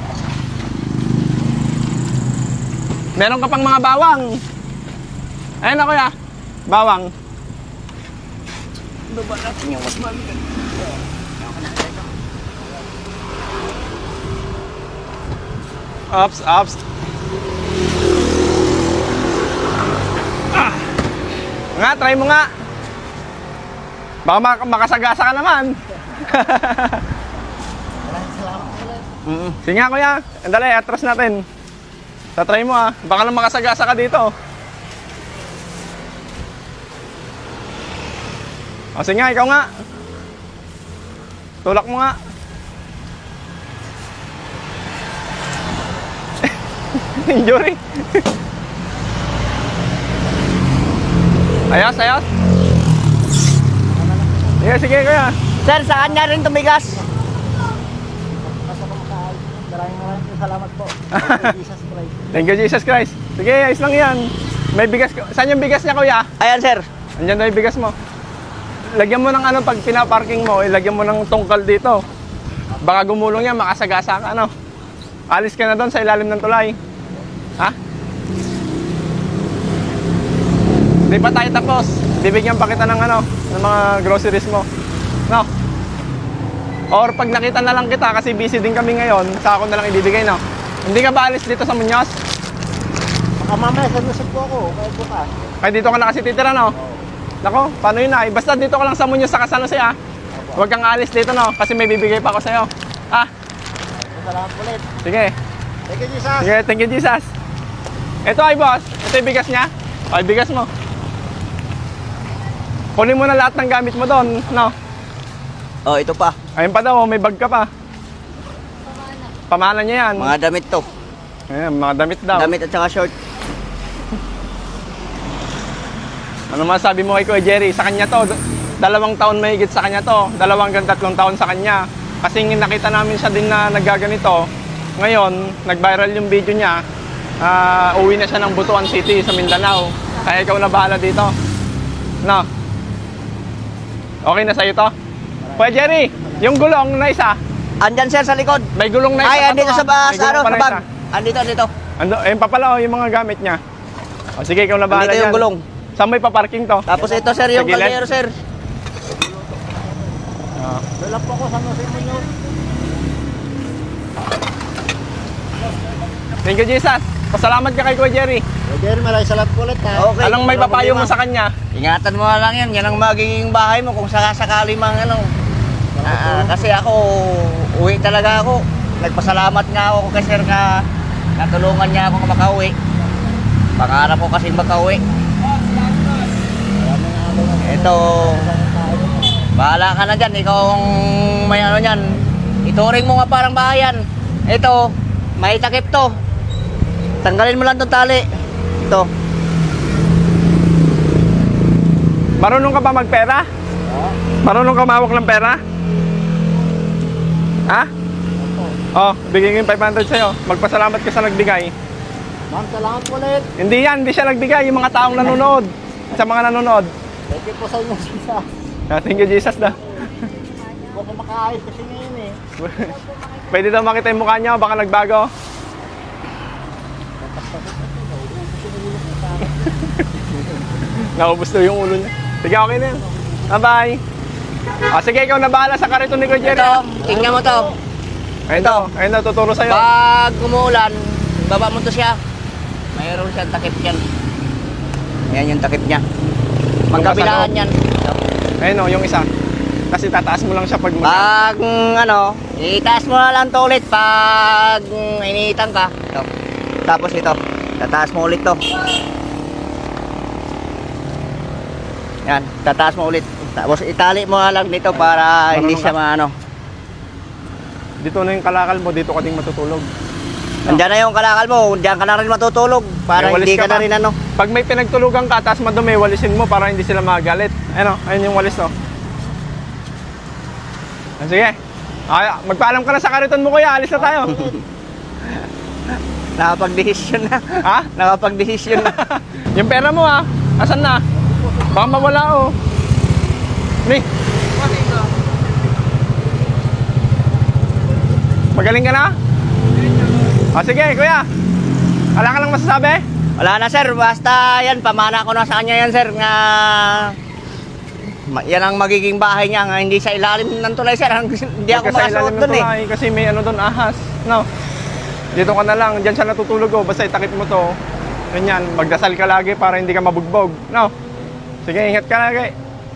Meron ka pang mga bawang. Ayun na kuya. Bawang. Baba natin yung mas mabigat. Ups, ups. Ah. Nga, try mo nga. Baka mak- makasagasa ka naman. Mm Sige nga kuya, andali, atras natin. Tatry mo ah, baka lang makasagasa ka dito. O sige nga, ikaw nga. Tulak mo nga. Injury. ayos, ayos. Sige, sige kuya. Sir, sa kanya rin tumigas. Maraming maraming salamat po. Thank you, Jesus Christ. Thank you Jesus Christ. Sige, ayos lang yan. May bigas, saan yung bigas niya kuya? Ayan, sir. Andyan na yung bigas mo. Lagyan mo ng ano pag pinaparking mo, ilagyan mo ng tungkal dito. Baka gumulong yan, makasagasa ka, ano. Alis ka na doon sa ilalim ng tulay. Ha? Hindi pa tayo tapos. Bibigyan pa kita ng ano, ng mga groceries mo. No? Or pag nakita na lang kita kasi busy din kami ngayon, sa ako na lang ibibigay, no? Hindi ka ba alis dito sa Muñoz? Baka mamaya sa lusog po ako. Kahit bukas. Kaya dito ka na kasi titira, no? Nako, paano yun ay? Basta dito ka lang sa Muñoz sa San Jose, ah. Huwag kang alis dito, no? Kasi may bibigay pa ako sa'yo. Ah, Salamat ulit. sige. Thank you, Jesus. Sige, thank you, Jesus. Ito ay, boss. Ito yung bigas niya. Ay, bigas mo. Kunin mo na lahat ng gamit mo doon, no? Oh, ito pa. Ayun pa daw, may bag ka pa. Pamana niya yan. Mga damit to. Ayan, mga damit daw. Damit at saka short. Ano masabi mo kay Kuya Jerry? Sa kanya to, dalawang taon may higit sa kanya to. Dalawang hanggang tatlong taon sa kanya. Kasi nakita namin siya din na naggaganito. Ngayon, nag-viral yung video niya. Ah, uwi na siya ng Butuan City sa Mindanao. Kaya ikaw na bahala dito. No? Okay na sa'yo to? Kuya Jerry, yung gulong na isa. Andyan, sir, sa likod. May gulong na isa Ay, andito to, sa ah. gulong ano, sa bag. Andito, andito. Ando, ayun pa pala oh, yung mga gamit niya. O sige, ikaw na bahala Andito yung dyan. gulong. Saan may paparking to? Tapos ito, sir, yung Sa gilid? sir. Ah. Lang po ako sa Jose Munoz. Thank you, Jesus. Pasalamat ka kay Kuya Jerry. Kuya Jerry, maraming salamat po ulit ha. Okay. Anong may walang papayo mo problema. sa kanya? Ingatan mo na lang yan. Yan ang magiging bahay mo kung sakasakali mang ano. Ah, kasi ako, uwi talaga ako. Nagpasalamat nga ako kay sir na natulungan niya ako makauwi. Pangarap ko kasi makauwi. Ito, bahala ka na dyan. Ikaw ang may ano yan. Ituring mo nga parang bahayan. Ito, may takip to. Tanggalin mo lang itong tali. Ito. Marunong ka ba magpera? Marunong ka mawak ng pera? Ha? Oh, bigyan ko yung 500 sa'yo. Magpasalamat ka sa nagbigay. Ma'am, salamat ulit. Hindi yan, hindi siya nagbigay. Yung mga taong nanonood. Sa mga nanonood. Thank you po sa inyo sisa. Ah, Thank you, Jesus na. Hindi ko makaayos kasi ngayon eh. Pwede daw makita yung mukha niya, baka nagbago. Naubos daw yung ulo niya. Sige, okay na yun. Bye-bye. Ah, sige, ikaw na bahala sa kariton ni Kuya Jerry. Ito, tingnan mo to. Ayun daw, ayun daw, tuturo sa'yo. Pag umuulan, baba mo to siya. Mayroon siyang takip yan. Yan yung takip niya. Magkabilaan yan. Ayun o, yung isa. Kasi tataas mo lang siya pag mag- Pag mm, ano, itaas mo na lang to ulit pag mm, iniitan ka. Ito. Tapos ito, tataas mo ulit to. Yan, tataas mo ulit. Tapos itali mo na lang dito para hindi Marunong siya ka? maano. Dito na yung kalakal mo, dito ka din matutulog. Andiyan na yung kalakal mo, diyan ka na rin matutulog para May walis hindi ka ka na pa. rin ano. Pag may pinagtulugan ka, tapos madumi, walisin mo para hindi sila magalit. Ano, ayun yung walis to. Ah, Sige. Ay, magpaalam ka na sa kariton mo kuya, alis na tayo. Nakapag-desisyon na. ha? Nakapag-desisyon na. yung pera mo ha, asan na? Baka mawala oh. Ni. Magaling ka na? Ah, sige, kuya. Wala ka lang masasabi? Wala na sir, basta yan, pamana ko na sa kanya yan sir, nga yan ang magiging bahay niya, nga hindi sa ilalim ng tulay sir, hindi ako makasuot doon eh. Kasi may ano doon, ahas. No. Dito ka na lang, diyan siya natutulog oh. Basta itakip mo to. Ganyan, magdasal ka lagi para hindi ka mabugbog. No. Sige, ingat ka lagi.